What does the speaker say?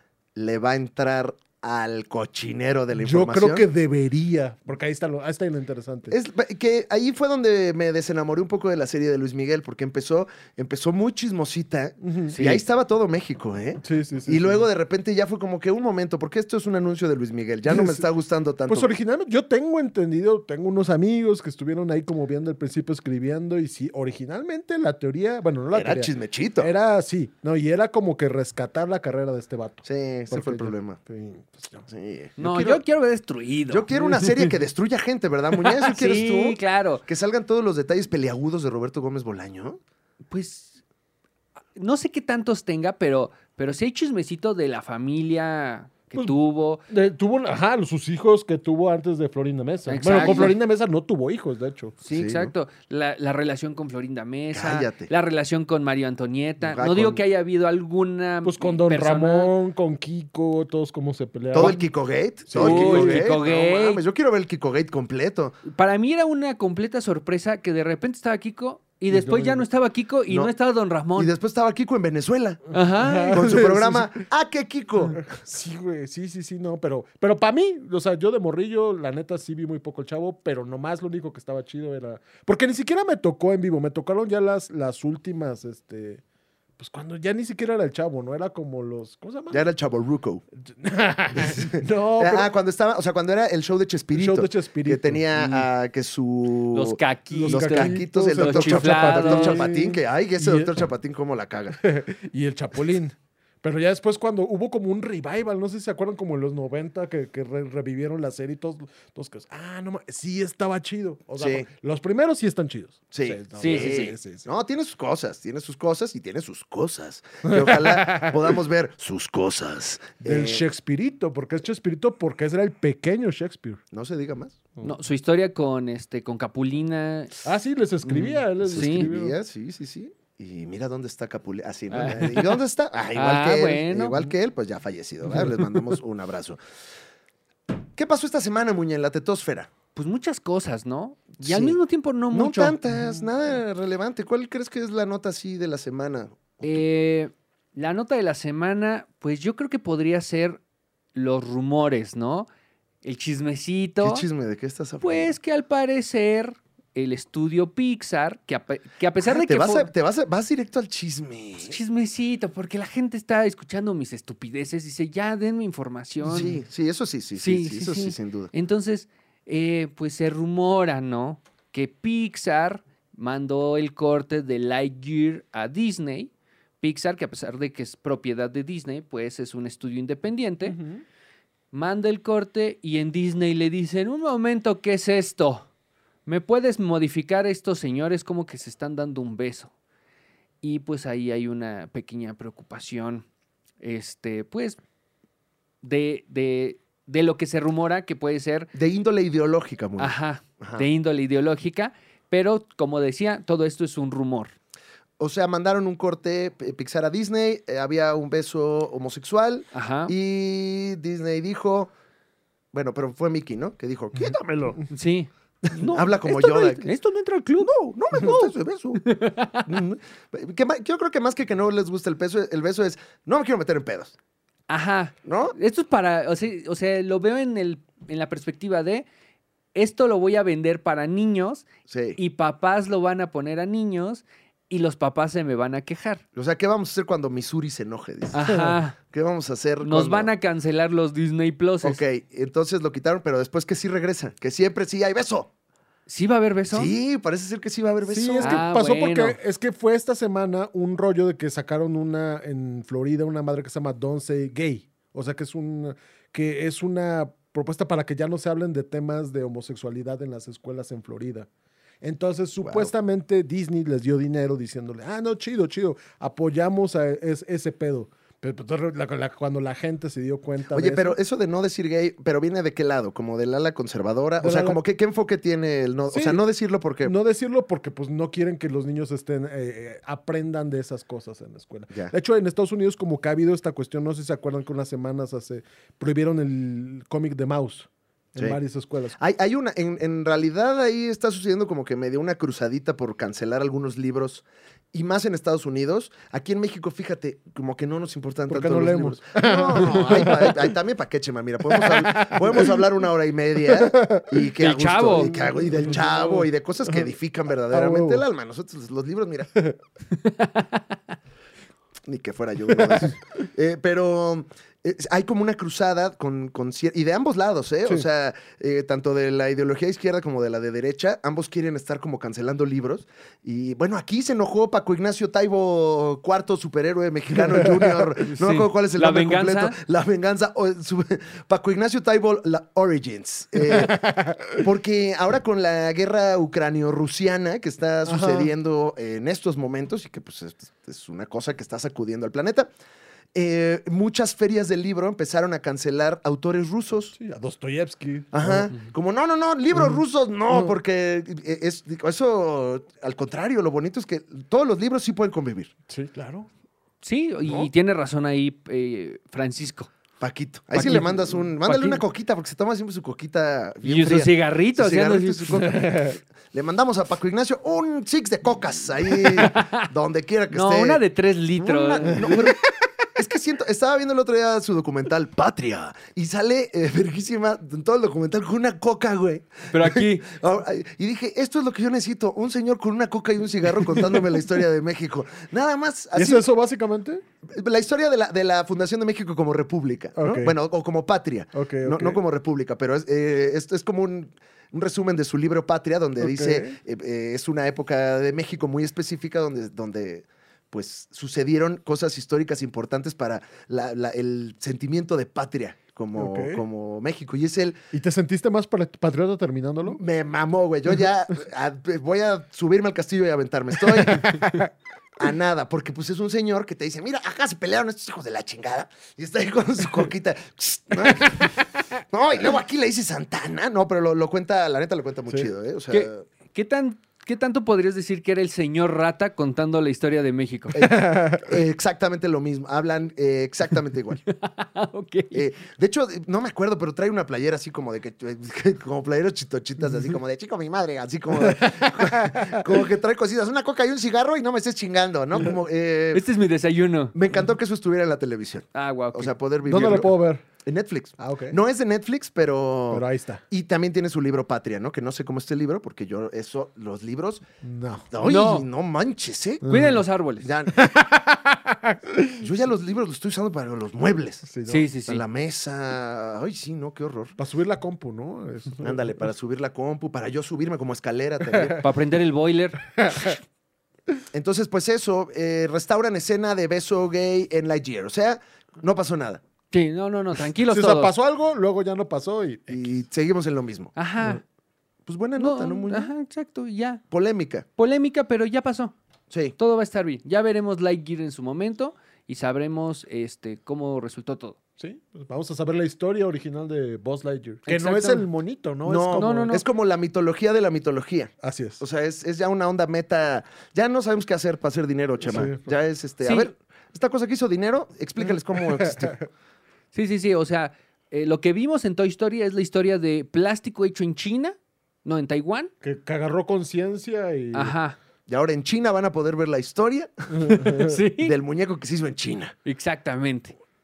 le va a entrar al cochinero de la Yo información? creo que debería. Porque ahí está lo, ahí está lo interesante. Es pa- que ahí fue donde me desenamoré un poco de la serie de Luis Miguel, porque empezó, empezó muy chismosita Ujú. y ahí estaba todo México, ¿eh? Sí, sí, sí, y sí. luego de repente ya fue como que un momento, porque esto es un anuncio de Luis Miguel, ya no me Sí. está gustando tanto. Pues originalmente, yo tengo entendido, tengo unos amigos que estuvieron ahí como viendo al principio escribiendo y sí, originalmente la teoría, bueno, no la Era teoría. chismechito. Era así, no, y era como que rescatar la carrera de este vato. Sí, ese fue el Porque yo- problema. sí, pues, yo- Sí. No, quiero- yo quiero ver destruido. Ah, Yo quiero una serie que destruya gente, ¿verdad, Muñez? ¿Eso quieres sí, tú? claro. Que salgan todos los detalles peliagudos de Roberto Gómez Bolaño. Pues no sé qué tantos tenga, pero, pero sí hay chismecito de la familia que Pues, tuvo. de- tuvo, ajá, sus hijos que tuvo antes de Florinda Mesa. Bueno, Exacto. con Florinda Mesa no tuvo hijos, de hecho. Sí, Sí, ¿no? exacto. La, la relación con Florinda Mesa. Cállate. La relación con Mario Antonieta. Ah, no digo con- que haya habido alguna. Pues con Don personal- Ramón, con Kiko, todos como se peleaban. Todo el Kiko Gate. Todo Uy, el Kiko, Kiko Gate. No Gate. mames, yo quiero ver el Kiko Gate completo. Para mí era una completa sorpresa que de repente estaba Kiko y Y después no- ya no estaba Kiko y No. no, estaba Don Y Ramón. después estaba Kiko en Venezuela. Ajá. Con su programa ¡Ah, qué Kiko! Sí, güey, sí, sí, sí, no, pero, pero para mí, o sea, yo de morrillo, la neta sí vi muy poco el chavo, pero nomás lo único que estaba chido era. Porque ni siquiera me tocó en vivo, me tocaron ya las, las últimas, este. Pues cuando ya ni siquiera era el chavo, ¿no? Era como los. ¿Cómo se llama? Ya era el chavo Ruco. no, pero- Ah, cuando estaba, o sea, cuando era el show de Chespirito. El show de Chespirito. Que tenía ah, que su. Los caquitos. Los caquitos, el Los doctor, Chapatín, chiflados. doctor Chapatín, que ay, ese Y- doctor Chapatín cómo la caga. y el Chapulín. Pero ya después cuando hubo como un revival, no sé si se acuerdan como en los 90 que, que re- revivieron la serie y todos, todos que, ah, no, ma- sí estaba chido. O sea, Sí. los primeros sí están chidos. Sí, no, sí, sí, sí. No, tiene sus cosas, tiene sus cosas y tiene sus cosas. Y ojalá podamos ver sus cosas. Del Eh, Shakespeareito, porque es Shakespeareito porque ese era el pequeño Shakespeare. no se diga más. No, su historia con este, con Capulina. Ah, sí, les escribía. él les Sí. escribía. Escribía, sí, sí, sí. Y mira dónde está Capulina. Así, ¿no? Ah. ¿Y dónde está? Ah, igual Ah, que él. bueno. Igual que él, pues ya fallecido. ¿verdad? Les mandamos un abrazo. ¿Qué pasó esta semana, Muñe, en la tetosfera? Pues muchas cosas, ¿no? Y al Sí. mismo tiempo no No mucho. Mm. tantas, nada relevante. ¿Cuál crees que es la nota así de la semana? Eh, la nota de la semana, pues yo creo que podría ser los rumores, ¿no? El chismecito. ¿Qué chisme? ¿De qué estás hablando? Pues que al parecer el estudio Pixar, que a, pe- que a pesar Ah, de te que vas, fue- Pues, a- te vas, a- vas directo al chisme. chismecito, porque la gente está escuchando mis estupideces, dice, ya denme información. Sí, sí, eso sí, sí, sí, Sí, sí, sí, eso sí, sí. sin duda. Entonces, eh, pues se rumora, ¿no? Que Pixar mandó el corte de Lightyear a Disney. Pixar, que a pesar de que es propiedad de Disney, pues es un estudio independiente, manda el corte y en Disney le dicen, un momento, ¿qué es esto? ¿Me puedes modificar estos señores como que se están dando un beso? Y pues ahí hay una pequeña preocupación, este, pues, de, de, de lo que se rumora que puede ser, De índole ideológica, muy ajá, Ajá. de índole ideológica, pero como decía, todo esto es un rumor. O sea, mandaron un corte eh, Pixar a Disney, eh, había un beso homosexual Ajá. y Disney dijo, bueno, pero fue Mickey, ¿no? Que dijo, quítamelo. Sí. No, Habla como esto No, Yoda. en- esto no entra al club. No, no me gusta ese beso. Mm, que ma- yo creo que más que que no les gusta el beso, el beso es, no me quiero meter en pedos, Ajá. ¿no? Esto es para, o sea, o sea, lo veo en, el, en la perspectiva de, esto lo voy a vender para niños Sí. y papás lo van a poner a niños y los papás se me van a quejar. O sea, ¿qué vamos a hacer cuando Missouri se enoje? Dice. Ajá. ¿Qué vamos a hacer? Ah. Nos cuando- van a cancelar los Disney Plus. Ok, entonces lo quitaron, pero después que sí regresa, que siempre sí hay beso. ¿Sí va a haber beso? Sí, parece ser que sí va a haber beso. Sí, es que Ah, pasó bueno. porque es que fue esta semana un rollo de que sacaron una en Florida, una madre que se llama Don't Say Gay. O sea que es un que es una propuesta para que ya no se hablen de temas de homosexualidad en las escuelas en Florida. Entonces, supuestamente Disney les dio dinero diciéndole, ah, no, chido, chido, apoyamos a es- ese pedo. Pero, pues, la- la- cuando la gente se dio cuenta. Oye, de pero eso- eso de no decir gay, ¿pero viene de qué lado? ¿Como del ala conservadora? Del o sea, ala- como que, ¿qué enfoque tiene el no? Sí. O sea, no decirlo porque... No decirlo porque pues no quieren que los niños estén eh, eh, aprendan de esas cosas en la escuela. Ya. De hecho, en Estados Unidos como que ha habido esta cuestión, no sé si se acuerdan que unas semanas hace prohibieron el cómic de Mouse en Sí. Ah. varias escuelas. Hay, hay una, en, en realidad ahí está sucediendo como que me dio una cruzadita por cancelar algunos libros, y más en Estados Unidos. Aquí en México, fíjate, como que no nos importan ¿Por tanto qué no los leemos? libros. No, hay, pa- hay- hay también pa' qué, Chema, mira, podemos, habl- podemos hablar una hora y media y que Del chavo. Y, que a gu- y del chavo y de cosas que edifican verdaderamente Ah, huevo. el alma. Nosotros los libros, mira. Ni que fuera yo. uno de esos. Eh, pero eh, hay como una cruzada con, con cier- y de ambos lados, ¿eh? O Sí. sea, eh, tanto de la ideología izquierda como de la de derecha, ambos quieren estar como cancelando libros. Y bueno, aquí se enojó Paco Ignacio Taibo, cuarto superhéroe mexicano junior. No me acuerdo cuál es el ¿La nombre venganza? completo. La venganza. o su- Paco Ignacio Taibo, la Origins. Eh, porque ahora con la guerra ucranio-rusiana que está Ajá. sucediendo en estos momentos y que pues es, es una cosa que está sacudiendo al planeta, eh, muchas ferias del libro empezaron a cancelar autores rusos. Sí, a Dostoyevsky. Ah, Ajá. Como, no, no, no, libros rusos no, porque eh, es, eso, al contrario, lo bonito es que todos los libros sí pueden convivir. Sí, claro. Sí, y, y tiene razón ahí eh, Francisco. Paquito. Ahí sí Paquito. le mandas un. Mándale Paquito. una coquita, porque se toma siempre su coquita. Bien y su fría. cigarrito. Su o sea, no- cigarrito y su coca. Le mandamos a Paco Ignacio un six de cocas ahí, donde quiera que no, esté. una de tres litros. Una- no, pero es que siento, estaba viendo el otro día su documental Patria y sale eh, verguísima en todo el documental con una coca, güey. Pero aquí, Ahora, ay, Y dije, esto es lo que yo necesito, un señor con una coca y un cigarro contándome la historia de México. Nada más, ¿Y así, es eso básicamente? la historia de la, de la Fundación de México como república, ¿no? Ok. Bueno, o como patria, Ok, No, ok. no como república, pero es, eh, esto es como un, un resumen de su libro Patria, donde Ok. dice, eh, eh, es una época de México muy específica donde... donde pues sucedieron cosas históricas importantes para la- la- el sentimiento de patria como, Ok. como México. Y es el, ¿Y te sentiste más para- patriota terminándolo? me mamó, güey. Yo ya a- voy a subirme al castillo y aventarme. Estoy a nada, porque pues es un señor que te dice, mira, acá se pelearon estos hijos de la chingada. Y está ahí con su coquita. ¿no? No, y luego aquí le dice Santana. No, pero lo, lo cuenta, la neta lo cuenta muy Sí. chido, ¿eh? O sea, ¿qué, qué tan, ¿qué tanto podrías decir que era el señor rata contando la historia de México? eh, exactamente lo mismo. Hablan eh, exactamente igual. Ah, ok. Eh, de hecho, eh, no me acuerdo, pero trae una playera así como de que, eh, como playeros chitochitas, así como de chico mi madre, así como, de- como que trae cositas, una coca y un cigarro y no me estés chingando, ¿no? Como, eh, este es mi desayuno. me encantó que eso estuviera en la televisión. Ah, guau. O sea, poder vivir. ¿Dónde lo puedo ver? En Netflix. Ah, ok. No es de Netflix, pero. Pero ahí está. Y también tiene su libro Patria, ¿no? Que no sé cómo es este libro, porque yo, eso, los libros. No. ¡Ay, no, No. manches, ¿eh? Cuiden los árboles. Ya- yo ya los libros los estoy usando para los muebles. Sí, ¿no? Sí, sí, A sí. la mesa. Ay, sí, no, qué horror. Para subir la compu, ¿no? Este, Es- Ándale, eh. para subir la compu, para yo subirme como escalera también. Para prender el boiler. Entonces, pues eso, eh, restauran escena de beso gay en Lightyear. O sea, no pasó nada. Sí, no, no, no, tranquilos Si o sea, todos. pasó algo, luego ya no pasó y... Y seguimos en lo mismo. Ajá. Pues buena No, nota, ¿no? Muy ajá, exacto, ya. polémica. Polémica, pero ya pasó. Sí. Todo va a estar bien. Ya veremos Lightyear en su momento y sabremos este cómo resultó todo. Sí, pues vamos a saber la historia original de Buzz Lightyear. Que no es Exactamente. el monito, No, ¿no? Es como- no, no, no. Es como la mitología de la mitología. Así es. O sea, es, es ya una onda meta. Ya no sabemos qué hacer para hacer dinero, Chema. Sí. pues. ya es este. A Sí. ver, esta cosa que hizo dinero, explícales Mm. cómo existió. Sí, sí, sí. O sea, eh, lo que vimos en Toy Story es la historia de plástico hecho en China, no en Taiwán. que, que agarró conciencia y... Ajá. Y ahora en China van a poder ver la historia Sí. del muñeco que se hizo en China. Exactamente.